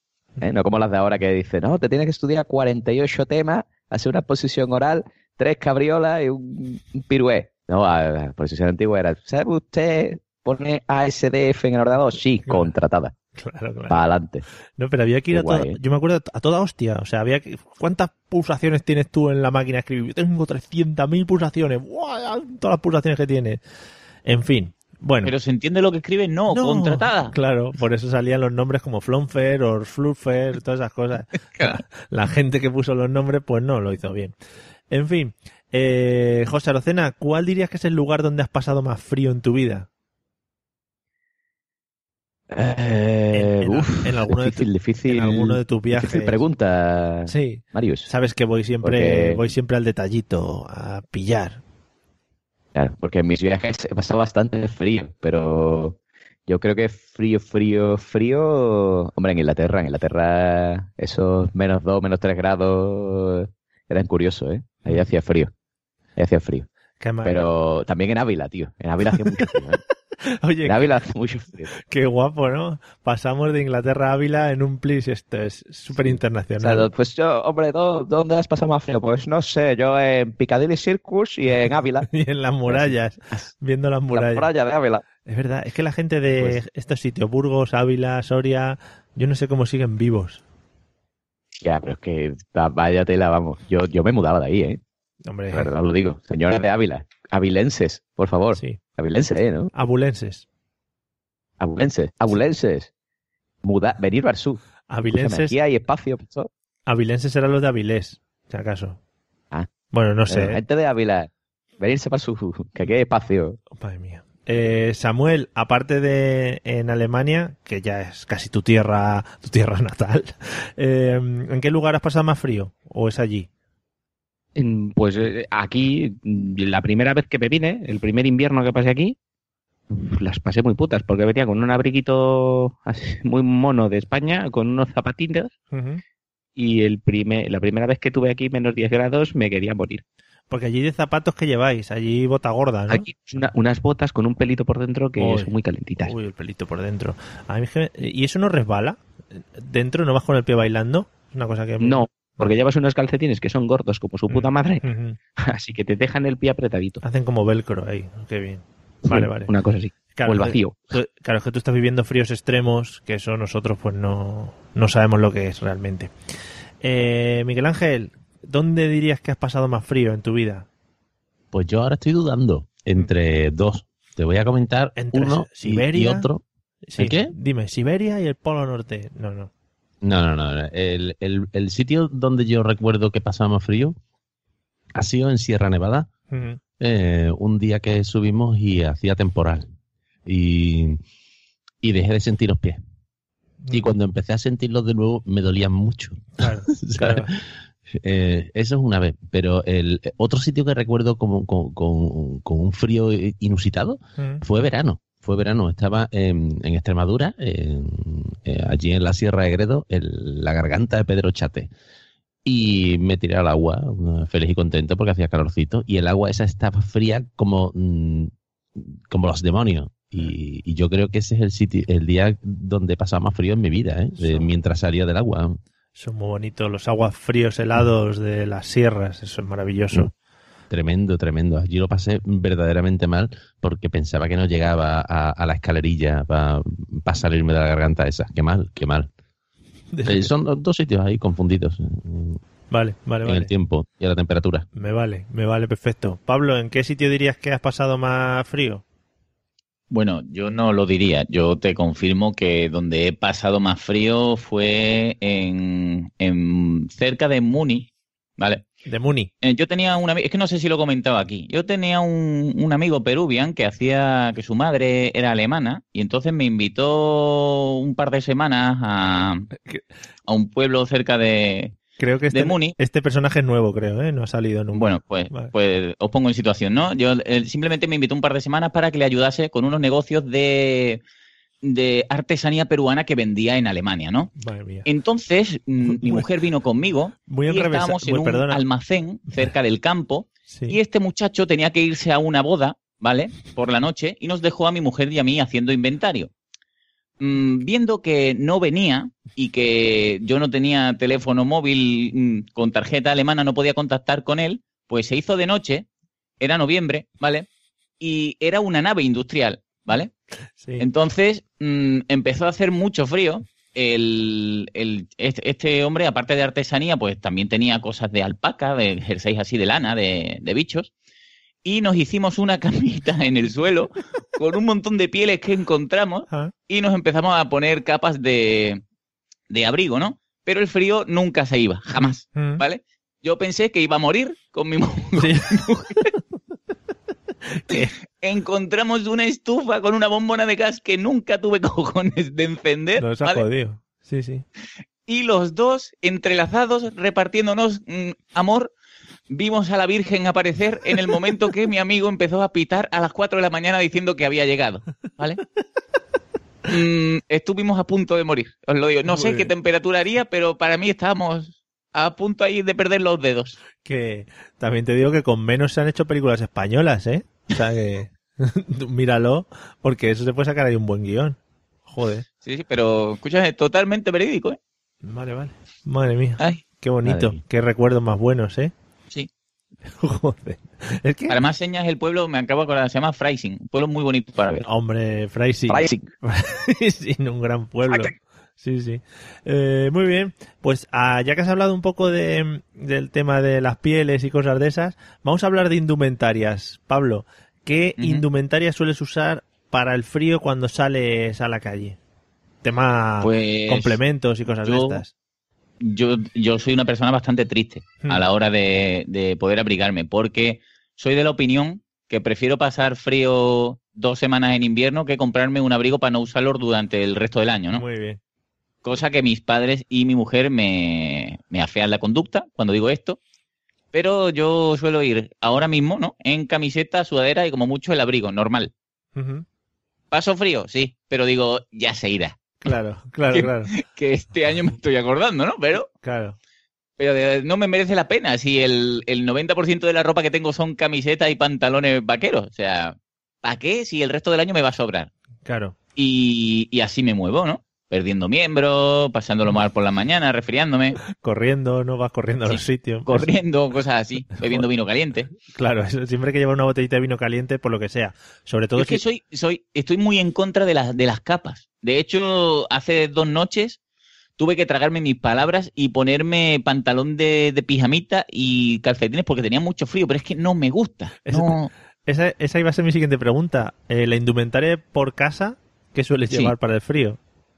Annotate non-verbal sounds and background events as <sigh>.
¿eh? No como las de ahora que dicen, no, te tienes que estudiar 48 temas, hacer una posición oral, tres cabriolas y un, un pirué. No, a- la posición antigua era, ¿sabe usted pone ASDF en el ordenador? Sí, contratada. Claro, claro. Para adelante. No, pero había que ir Qué a toda, guay, ¿eh? yo me acuerdo a toda hostia, o sea, había que, ¿cuántas pulsaciones tienes tú en la máquina de escribir? Yo tengo 300.000 pulsaciones, ¡buah! todas las pulsaciones que tienes. En fin, bueno. Pero se entiende lo que escribe, no, No, contratada. Claro, por eso salían los nombres como Flonfer o Fluffer, todas esas cosas. <laughs> La gente que puso los nombres, pues no, lo hizo bien. En fin, eh, José Arocena, ¿cuál dirías que es el lugar donde has pasado más frío en tu vida? Eh, en- uf, en alguno de difícil, difícil, En alguno de tus viajes. difícil pregunta, Sí. Marius. Sabes que voy siempre, Porque- voy siempre al detallito, a pillar. Claro, porque en mis viajes he pasado bastante frío, pero yo creo que frío, frío, frío. Hombre, en Inglaterra, en Inglaterra, esos menos 2, menos 3 grados eran curiosos, ¿eh? Ahí hacía frío. Ahí hacía frío. Qué mal. Pero también en Ávila, tío. En Ávila hacía mucho frío. ¿eh? <laughs> Oye, En Ávila hace mucho frío. qué guapo, ¿no? Pasamos de Inglaterra a Ávila en un plis, esto es súper O sea, internacional. pues yo, hombre, ¿dó- ¿dónde has pasado más frío? Pues no sé, yo en Piccadilly Circus y <laughs> en Ávila. <laughs> Y en las murallas, viendo las La murallas. playa de Ávila. Es verdad, es que la gente de Pues- estos sitios, Burgos, Ávila, Soria, yo no sé cómo siguen vivos. Ya, pero es que va- vaya tela, vamos. Yo, yo me mudaba de ahí, ¿eh? Hombre, De verdad lo digo. Señores de Ávila, avilenses, por favor. sí. Avilenses, ¿eh? ¿no? Abulenses. Abulenses, abulenses. Muda, venir al sur. Avilenses. Aquí hay espacio, pastor. Avilenses eran los de Avilés, si acaso. Bueno, no sé. Eh, Gente de Ávila, venirse para su... que aquí hay espacio. Madre mía. Eh, Samuel, aparte de en Alemania, que ya es casi tu tierra, tu tierra <laughs> natal, eh, ¿en qué lugar has pasado más frío? ¿O es allí? Mm, Pues eh, aquí, mm, la primera vez que me vine, el primer invierno que pasé aquí, uf, las pasé muy putas, porque venía con un abriguito así, <laughs> muy mono de España, con unos zapatitos, y el primer, la primera vez que tuve aquí menos 10 grados me quería morir. Porque allí de zapatos que lleváis, allí bota gorda, ¿no? Aquí es una- unas botas con un pelito por dentro que Uy. son muy calentitas. Uy, el pelito por dentro. A mí es que- ¿Y eso no resbala? ¿Dentro no vas con el pie bailando? Es una cosa que... No, porque llevas unos calcetines que son gordos como su Mm. puta madre, <laughs> Ujú. así que te dejan el pie apretadito. Hacen como velcro ahí. Qué bien. Vale, Sí, vale. Una cosa así. o el es que- vacío. tú- claro, es que tú estás viviendo fríos extremos, que eso nosotros pues no, no sabemos lo que es realmente. Eh, Miguel Ángel, ¿dónde dirías que has pasado más frío en tu vida? Pues yo ahora estoy dudando entre dos. Te voy a comentar Entre uno y- Siberia. y otro. Sí, ¿El qué? Dime, Siberia y el Polo Norte. No, no. No, no, no. no. El, el- el sitio donde yo recuerdo que pasaba más frío ha sido en Sierra Nevada, Ujú. eh, un día que subimos y hacía temporal. Y, y dejé de sentir los pies. Y cuando empecé a sentirlos de nuevo, me dolían mucho. Claro, <laughs> ¿sabes? claro. Eh, eso es una vez, pero el eh, otro sitio que recuerdo como- con, con- con un frío eh, inusitado Ujú. fue verano. Fue verano, estaba en, en Extremadura, en- eh, allí en la Sierra de Gredo, en la garganta de Pedro Chate. Y me tiré al agua, eh, feliz y contento porque hacía calorcito, y el agua esa estaba fría como, mm, como los demonios. Y, y yo creo que ese es el sitio, el día donde pasaba más frío en mi vida, ¿eh? De- Sí. mientras salía del agua. Son muy bonitos los aguas fríos helados de las sierras. Eso es maravilloso. Mm. Tremendo, tremendo. Allí lo pasé verdaderamente mal porque pensaba que no llegaba a, a la escalerilla para salirme de la garganta esa. Qué mal, qué mal. Eh, son do- dos sitios ahí confundidos eh, Vale, vale, en vale. el tiempo y a la temperatura. Me vale, me vale, perfecto. Pablo, ¿en qué sitio dirías que has pasado más frío? Bueno, yo no lo diría. Yo te confirmo que donde he pasado más frío fue en, en cerca de Muni, ¿vale? De Muni. Eh, Yo tenía un amigo, es que no sé si lo he comentado aquí. Yo tenía un, un amigo peruvian que hacía que su madre era alemana y entonces me invitó un par de semanas a, a un pueblo cerca de, Creo que este, de Muni. este personaje es nuevo, creo, ¿eh? No ha salido nunca. Bueno, pues, Vale. pues os pongo en situación, ¿no? Yo él simplemente me invitó un par de semanas para que le ayudase con unos negocios de, de artesanía peruana que vendía en Alemania, ¿no? Madre mía. Entonces, mm, mi Bueno. mujer vino conmigo Muy y enrevesado. estábamos en muy- un perdona. almacén cerca del campo Sí. y este muchacho tenía que irse a una boda, ¿vale? Por la noche y nos dejó a mi mujer y a mí haciendo inventario. Mm, viendo que no venía y que yo no tenía teléfono móvil mm, con tarjeta alemana, no podía contactar con él, pues se hizo de noche, era noviembre, ¿vale? Y era una nave industrial, ¿vale? Sí. Entonces mm, empezó a hacer mucho frío. El, el- este, este hombre, aparte de artesanía, pues también tenía cosas de alpaca, de jerseys así de lana, de, de bichos. Y nos hicimos una <laughs> camita en el suelo con un montón de pieles que encontramos Ajá. y nos empezamos a poner capas de, de abrigo, ¿no? Pero el frío nunca se iba, jamás, Mm. ¿vale? Yo pensé que iba a morir con mi, <laughs> mu- Sí. <laughs> Eh. encontramos una estufa con una bombona de gas que nunca tuve <laughs> cojones de encender. mm. Nos ha ¿vale? jodido. Sí, sí. Y los dos, entrelazados, repartiéndonos mm, amor, vimos a la Virgen aparecer en el momento que mi amigo empezó a pitar a las 4 de la mañana diciendo que había llegado. <laughs> ¿Vale? Mm, estuvimos a punto de morir, os lo digo. No Muy sé qué bien. temperatura haría, pero para mí estábamos a punto ahí de perder los dedos. Que también te digo que con menos se han hecho películas españolas, ¿eh? O sea que <laughs> tú míralo, porque eso se puede sacar ahí un buen guión. Joder. Sí, sí, pero escucha, es totalmente verídico, ¿eh? Vale, vale. Madre mía. Ay, Qué bonito. Madre mía. Qué recuerdos más buenos, ¿eh? <laughs> sí. Joder. Es que... Para más señas, el pueblo, me acabo de acordar, se llama Freising. Un pueblo muy bonito para ver. Hombre, Freising. <laughs> Pricing. sin un gran pueblo. Sí, sí. Eh, muy bien. Pues ah, ya que has hablado un poco de, del tema de las pieles y cosas de esas, vamos a hablar de indumentarias. Pablo, ¿qué Ujú. indumentaria sueles usar para el frío cuando sales a la calle? Tema Pues complementos y cosas de yo- estas. yo, yo soy una persona bastante triste Hmm. a la hora de, de poder abrigarme, porque soy de la opinión que prefiero pasar frío dos semanas en invierno que comprarme un abrigo para no usarlo durante el resto del año, ¿no? Muy bien. Cosa que mis padres y mi mujer me, me afean la conducta cuando digo esto. Pero yo suelo ir ahora mismo, ¿no? En camiseta, sudadera y como mucho el abrigo, normal. Ujú. Paso frío, sí, pero digo, ya se irá. Claro, claro, ¿Qué- claro, Que este año me estoy acordando, ¿no? Pero claro. Pero de- no me merece la pena si el, el 90% de la ropa que tengo son camisetas y pantalones vaqueros. O sea, ¿para qué si el resto del año me va a sobrar? Claro. Y, y así me muevo, ¿no? Perdiendo miembros, pasándolo mal por la mañana, resfriándome, Corriendo, no vas corriendo a los sitios. <laughs> corriendo, <laughs> cosas así, bebiendo vino caliente. Claro, <laughs> eso, siempre hay que llevar una botellita de vino caliente, por lo que sea. Sobre todo Yo es que si- soy, soy, estoy muy en contra de las, de las capas. De hecho, hace dos noches tuve que tragarme mis palabras y ponerme pantalón de, de pijamita y calcetines porque tenía mucho frío, pero es que no me gusta. Eso- No- esa, esa iba a ser mi siguiente pregunta. Eh, la indumentaria por casa, ¿qué sueles Sí. llevar para el frío?